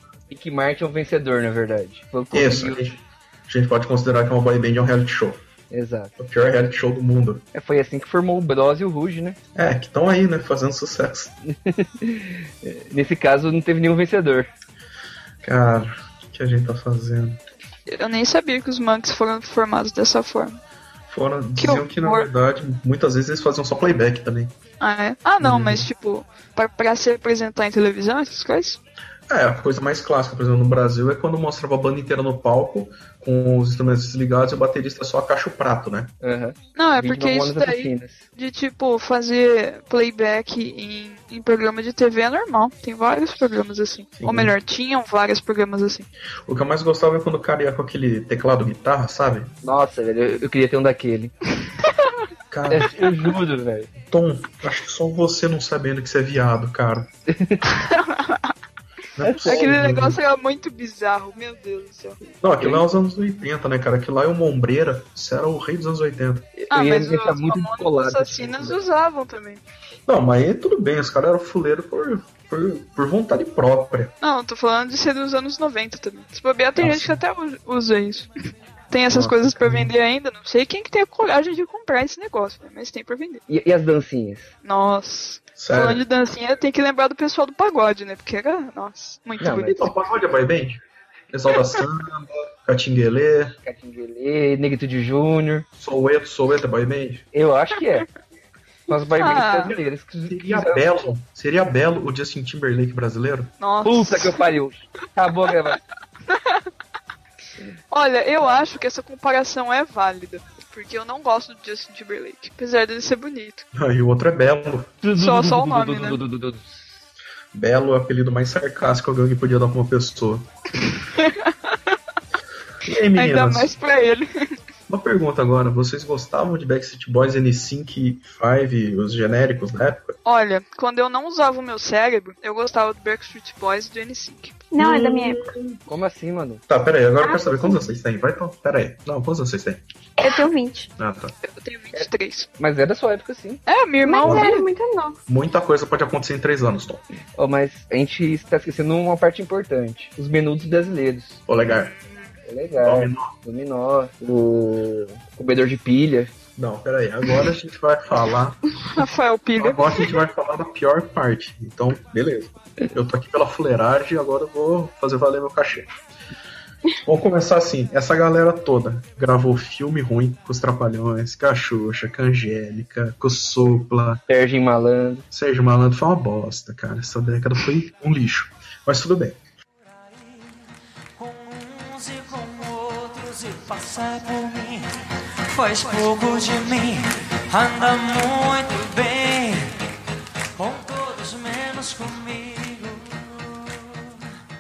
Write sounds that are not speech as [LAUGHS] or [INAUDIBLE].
Rick Martin é um vencedor, na verdade. Foi o que Isso, a conseguiu- gente, a gente pode considerar que uma boy band é um reality show. É Exato. O pior reality show do mundo. É, Foi assim que formou o Bros e o Ruge, né? É, que estão aí, né, fazendo sucesso. Nesse caso, não teve nenhum vencedor. Cara, o que, que a gente tá fazendo? Eu nem sabia que os monks foram formados dessa forma. Fora, Que diziam que, na horror. verdade, muitas vezes eles faziam só playback também. Ah, é? Ah, não, Uhum. mas tipo, pra, pra se apresentar em televisão, essas coisas? É, a coisa mais clássica, por exemplo, no Brasil é quando mostrava a banda inteira no palco, com os instrumentos desligados e o baterista só a caixa o prato, né? Aham. Não, é Vídeo porque Mamonas isso daí Assassinas. de tipo fazer playback em, em programa de TV é normal. Tem vários programas assim. Sim. Ou melhor, tinham vários programas assim. O que eu mais gostava é quando o cara ia com aquele teclado guitarra, sabe? Nossa, velho, eu- eu queria ter um daquele. Cara, É, [LAUGHS] Eu juro, velho. Tom, acho que só você não sabendo que você é viado, [LAUGHS] cara. Não é possível. Aquele negócio era muito bizarro, meu Deus do céu. Não, aquilo lá é os anos 80, né, cara? Aquilo lá é uma ombreira. Você era o rei dos anos 80. Eu Ah, ia mas me os deixar muito famosos descolado. assim, né? assassinos usavam também. Não, mas aí tudo bem, os caras eram fuleiro por, por, por vontade própria. Não, eu tô falando de ser dos anos 90 também. Se bobear, tem Ah, Nossa. gente que até u- usa isso. Tem essas Nossa, coisas pra cara. vender ainda, não sei quem que tem a coragem de comprar esse negócio, né? mas tem pra vender. E, e as dancinhas? Nossa. É. Falando Sério. de dancinha, tem que lembrar do pessoal do pagode, né? Porque era, nossa, muito Não, mas- bonito. Então, pagode é vai bem? Pessoal da samba, Catinguelê, Catinguelê, Negritude Júnior. Soueto, Soueto é boy band? Eu acho que é. São as boy bands Ah. brasileiras. que- Seria belo, seria belo o Justin Timberlake brasileiro? Nossa. Puta que eu pariu. Acabou a gravação. Olha, eu acho que essa comparação é válida. Porque eu não gosto do Justin Timberlake. Apesar dele ser bonito. Ah, e o outro é Belo. Só- só o nome, né? Belo é o apelido mais sarcástico que alguém podia dar pra uma pessoa. E aí, Ainda meninas? mais pra ele. Uma pergunta agora. Vocês gostavam de Backstreet Boys, N5, Five, os genéricos da época? Olha, quando eu não usava o meu cérebro, eu gostava do Backstreet Boys e do N5. Não, é da minha época. Como assim, mano? Tá, pera aí. Ah, Agora eu quero saber quantos vocês têm. Vai, então. Pera aí. Não, quantos vocês têm? Eu tenho 20. Ah, tá. Eu tenho 23. Mas é da sua época, sim. É, minha irmã Mas ouve. era muito novo. Muita coisa pode acontecer em três anos, Tom. Oh, mas a gente está esquecendo uma parte importante. Os menudos brasileiros. Polegar. É legal. Dominó. Dominó. O comedor de pilha. Não, pera aí. Agora a gente vai falar. Rafael Pilha. Agora a gente vai falar da pior parte. Então, beleza. Eu tô aqui pela fuleiragem, agora eu vou fazer valer meu cachê. Vamos começar assim. Essa galera toda gravou filme ruim com os Trapalhões, com a Xuxa, com a Angélica, com o Sopla, Serginho Malandro. Sérgio Malandro foi uma bosta, cara. Essa década foi um lixo. Mas tudo bem. Com uns e com outros e passar por mim. Faz pouco de mim, anda muito bem. Com todos menos comigo.